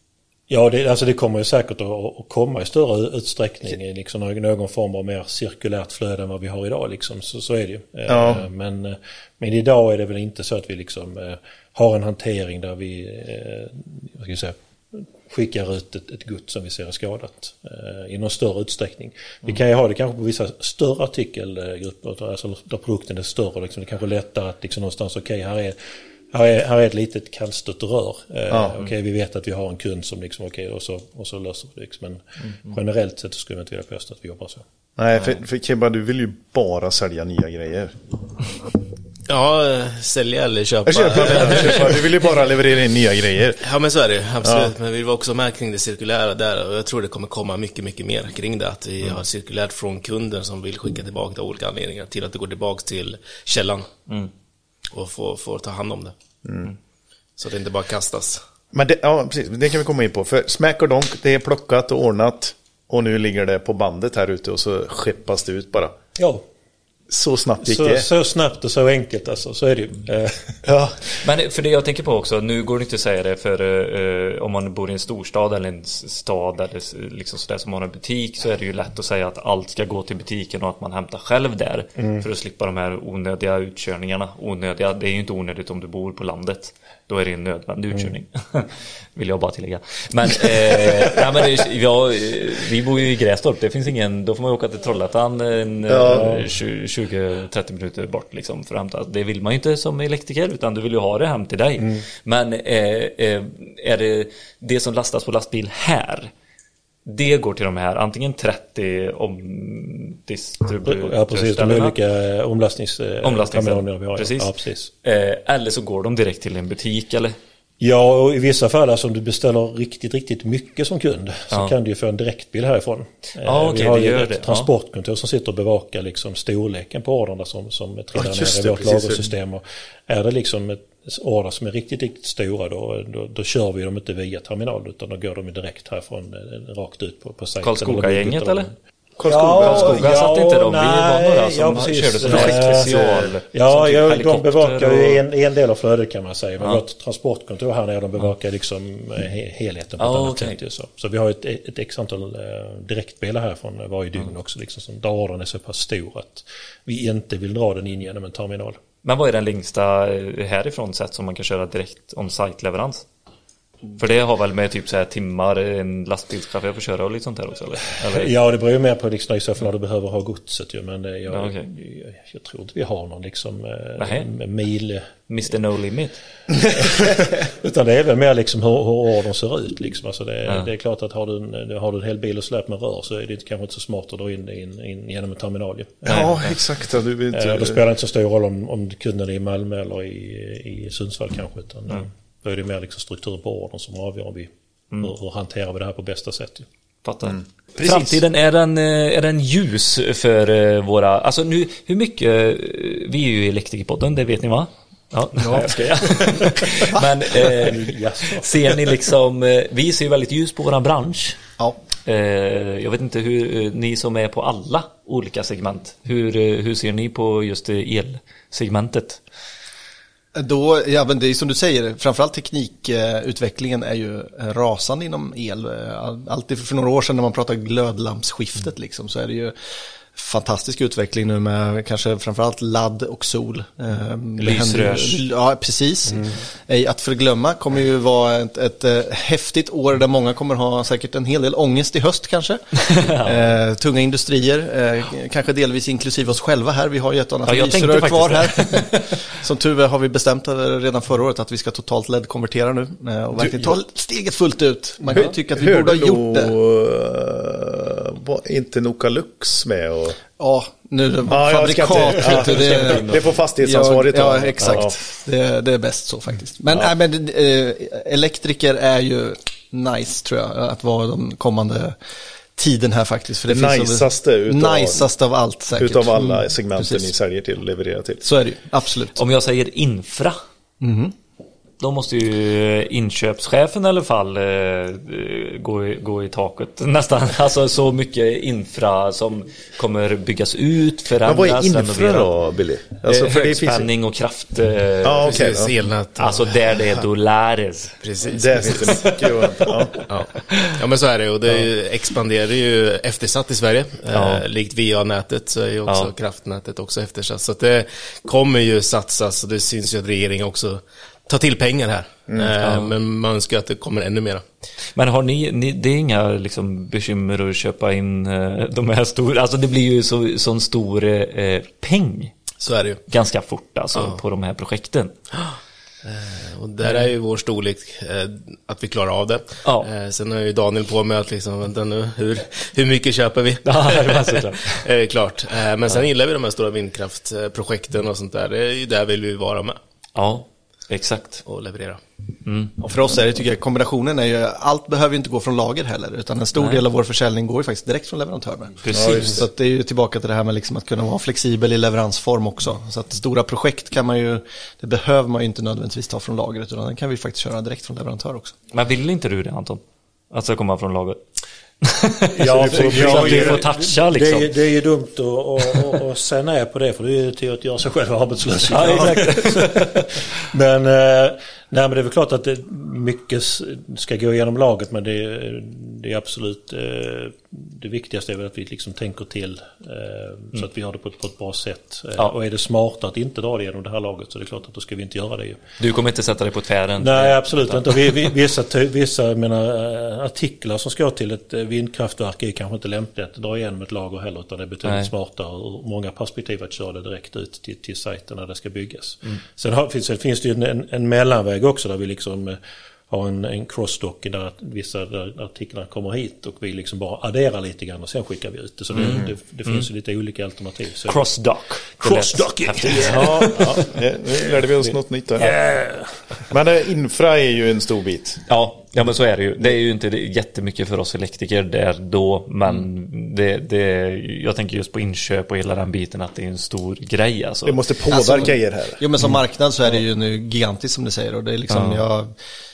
Ja, det, alltså det kommer ju säkert att, komma i större utsträckning i liksom någon, form av mer cirkulärt flöde än vad vi har idag. Liksom. Så, så är det ju. Ja. Eh, Men, eh, men idag är det väl inte så att vi liksom eh, har en hantering där vi vad ska jag säga, skickar ut ett, ett gods som vi ser är skadat i någon större utsträckning. Vi kan ju ha det kanske på vissa större artikelgrupper, alltså där produkten är större. Liksom, det kanske är lättare att liksom någonstans, okej här är här är, här är ett litet kantstött rör. Eh, Ja. Okej, vi vet att vi har en kund som liksom, okej, och, så, och så löser vi det. liksom. Men generellt sett så skulle jag inte vilja påstå att vi jobbar så. Nej, för, för Kebba, du vill ju bara sälja nya grejer. Ja, sälja eller köpa. Jag köper. Du vill ju bara leverera in nya grejer. Ja men så är det ju, absolut. Men vi var också med kring det cirkulära där och jag tror det kommer komma mycket, mycket mer kring det. Att vi har cirkulärt från kunden som vill skicka tillbaka det av olika anledningar till att det går tillbaka till källan. Och får, får ta hand om det. Så det inte bara kastas. Men det, ja, precis. Det kan vi komma in på. För smack och donk, det är plockat och ordnat. Och nu ligger det på bandet här ute och så skeppas det ut bara. Ja, Så snabbt gick så, det. så snabbt och så enkelt alltså, så är det ju. Eh, Ja. Men för det jag tänker på också, nu går det inte att säga det för eh, om man bor i en storstad eller en stad eller liksom sådär som har en butik så är det ju lätt att säga att allt ska gå till butiken och att man hämtar själv där för att slippa de här onödiga utkörningarna. Onödiga, det är ju inte onödigt om du bor på landet. Då är det en nödvändig utkörning. Vill jag bara tillägga. Men, eh, nej, men ja, eh, vi bor ju i Grästorp. Det finns ingen, då får man åka till Trollhättan en, Ja. eh, 20-30 minuter bort liksom för att hämta. Det vill man ju inte som elektriker utan du vill ju ha det hem till dig. Mm. Men eh, eh, är det det som lastas på lastbil här? Det går till de här antingen 30 omdistributörställena. ja, precis. De olika omlastnings... eh, vi har. Precis. Ja, precis. Eh, eller så går de direkt till en butik eller? Ja, och i vissa fall, alltså om du beställer riktigt, riktigt mycket som kund så Ja. kan du ju få en direktbil härifrån. Eh, Ja, okej, vi har ju ett det. Transportkontor som sitter och bevakar liksom storleken på ordrarna som, som trillar Ja, ner i vårt lagersystem. Och är det liksom ett order som är riktigt, riktigt stora då, då, då kör vi dem inte via terminal utan då går de direkt härifrån eh, rakt ut på, på sajten. Karlskoga-gänget, eller? Karlskoga. Karlskoga satt inte de? Vi var några som precis. körde sådana Eh, här special. Ja, som typ ja de bevakar ju och- en, en del av flödet kan man säga. Men Ja. vårt transportkontor här nere, de bevakar liksom eh, he, helheten på ett Ja, annat okej. sätt. Så. så vi har ett, ett x antal eh, direktbilar härifrån varje dygn också. Liksom, som, där ordern är så pass stor att vi inte vill dra den in genom en terminal. Men vad är den längsta härifrån sett som man kan köra direkt on-site-leverans? För det har väl med typ så här timmar en lastbilschaufför får köra och lite sånt där också eller? eller? Ja, det beror ju mer på liksom, i så fall när du behöver ha godset ju. Men det, jag, Ja, okej. jag, jag tror inte vi har någon liksom eh, mil. Mr No Limit? Utan det är väl mer liksom hur, hur ordern ser ut. Liksom. Alltså det, Ja. det är klart att har du en, har du en hel bil och släp med rör så är det kanske inte så smart att dra in, in, in genom en terminal. ju. Ja, exakt. Ja, Du vill Eh, Då inte... spelar det inte så stor roll om, om kunden är i Malmö eller i, i Sundsvall kanske. Utan eh, Då är det mer liksom struktur på ordern som avgör om vi, hur, hur hanterar vi det här på bästa sätt. ju. Fattar. Precis. Framtiden, är den, eh, är den ljus för eh, våra... Alltså nu, hur mycket... eh, Vi är ju i Elektrikerpodden, det vet ni va? Ja, ja. jag skojar. Men eh, ser ni liksom... Vi ser ju väldigt ljus på våran bransch. Ja. Eh, Jag vet inte hur ni som är på alla olika segment. Hur, hur ser ni på just elsegmentet? Då, ja men det är som du säger, framförallt teknikutvecklingen är ju rasande inom el. Alltid för några år sedan när man pratade glödlampsskiftet liksom, så är det ju fantastisk utveckling nu med kanske framförallt ladd och sol. Eh, ju- Lysrörs. Ja, precis. Ej att förglömma kommer ju vara ett, ett eh, häftigt år där många kommer ha säkert en hel del ångest i höst kanske. eh, tunga industrier, eh, kanske delvis inklusive oss själva här. Vi har ju ett annat Ja, lysrör kvar här. Som tur är har vi bestämt redan förra året att vi ska totalt LED-konvertera nu eh, och verkligen ta steget fullt ut. Man kan ju tycka att vi borde ha gjort det. det. Var inte Nokalux med och... Ja, nu det Ja, jag ska inte- fabrikat. ja, vet du, det, Det får fastighetsansvarigt ja, exakt. Det, det är bäst så faktiskt. Men, nej, men eh, elektriker är ju nice tror jag, att vara de kommande tiden här faktiskt. För det finns Najsaste utav- av allt säkert. Utav alla Mm, segmenten precis. ni säljer till och levererar till. Så är det ju, absolut. Om jag säger infra. Då måste ju inköpschefen i alla fall eh, gå, i, gå i taket nästan. Alltså så mycket infra som kommer byggas ut, Men vad förändras, är infra då, Billy? Alltså, Eh, för det finns ju- Högspänning och kraft. Eh, Ja, okej. Precis, ja. elnät. Alltså där det är dollares. Precis. Det finns det mycket ja. Ja. ja men så är det och det expanderar ju eftersatt i Sverige. Ja. Eh, likt VA-nätet så är ju också Ja. kraftnätet också eftersatt. Så att det kommer ju satsas och det syns ju att regeringen också tar till pengar här. eh, Men man önskar att det kommer ännu mera. Men har ni, ni det är inga liksom, bekymmer att köpa in eh, de här stora, alltså det blir ju så, sån stor eh, peng Så är det ju. ganska fort alltså Ja. på de här projekten. Eh, Och där är ju vår storlek att vi klarar av det. Ja. Sen har ju Daniel på med att liksom, vänta nu, hur, hur mycket köper vi? Ja, det. Eh, Klart. Men sen gillar vi de här stora vindkraftprojekten och sånt där. Det är ju där vill vi vara med Ja, exakt. och leverera. Och för oss är det, tycker jag, kombinationen är ju, allt behöver ju inte gå från lager heller, utan en stor del av vår försäljning går ju faktiskt direkt från leverantörerna. Precis. Så att det är ju tillbaka till det här med liksom att kunna vara flexibel i leveransform också. Så att stora projekt kan man ju, det behöver man ju inte nödvändigtvis ta från lagret, utan det kan vi faktiskt köra direkt från leverantör också. Men vill inte du det Anton? Att det ska komma från lager? Ja, Så för- Så att du det- får toucha Det liksom. är, det är ju dumt att och, och, och säga nej på det för det är ju till att göra sig själv arbetslös. Ja, exakt. men, eh, nej, men det är väl klart att det, mycket ska gå igenom laget men det, är- det är absolut eh, det viktigaste är väl att vi liksom tänker till eh, så att vi har det på ett, på ett bra sätt. Eh, Ja. Och är det smart att inte dra det genom det här laget så är det klart att då ska vi inte göra det. Du kommer inte sätta dig på tvären? Nej, absolut inte. Vi, vi, vissa vissa menar, artiklar som ska till ett vindkraftverk är kanske inte lämpligt att dra igenom ett lager heller utan det är betydligt Nej. smartare ur många perspektiv att köra det direkt ut till, till sajten när det ska byggas. Mm. Sen har, finns, finns det ju en, en mellanväg också där vi liksom eh, har en, en crossdock där att vissa där artiklarna kommer hit och vi liksom bara adderar lite grann och sen skickar vi ut det. Så det, det, det finns ju lite olika alternativ. Så Mm. Crossdock. Häftigt. Ja, ja, nu lärde vi oss något nytt där. Men eh, infra är ju en stor bit. Ja, ja men så är det ju. Det är ju inte jättemycket för oss elektriker där då, men det, det, jag tänker just på inköp och hela den biten att det är en stor grej alltså. Det måste påverka er här. Jo men som marknad så är det ju nu gigantiskt som du säger och det är liksom, jag, eh,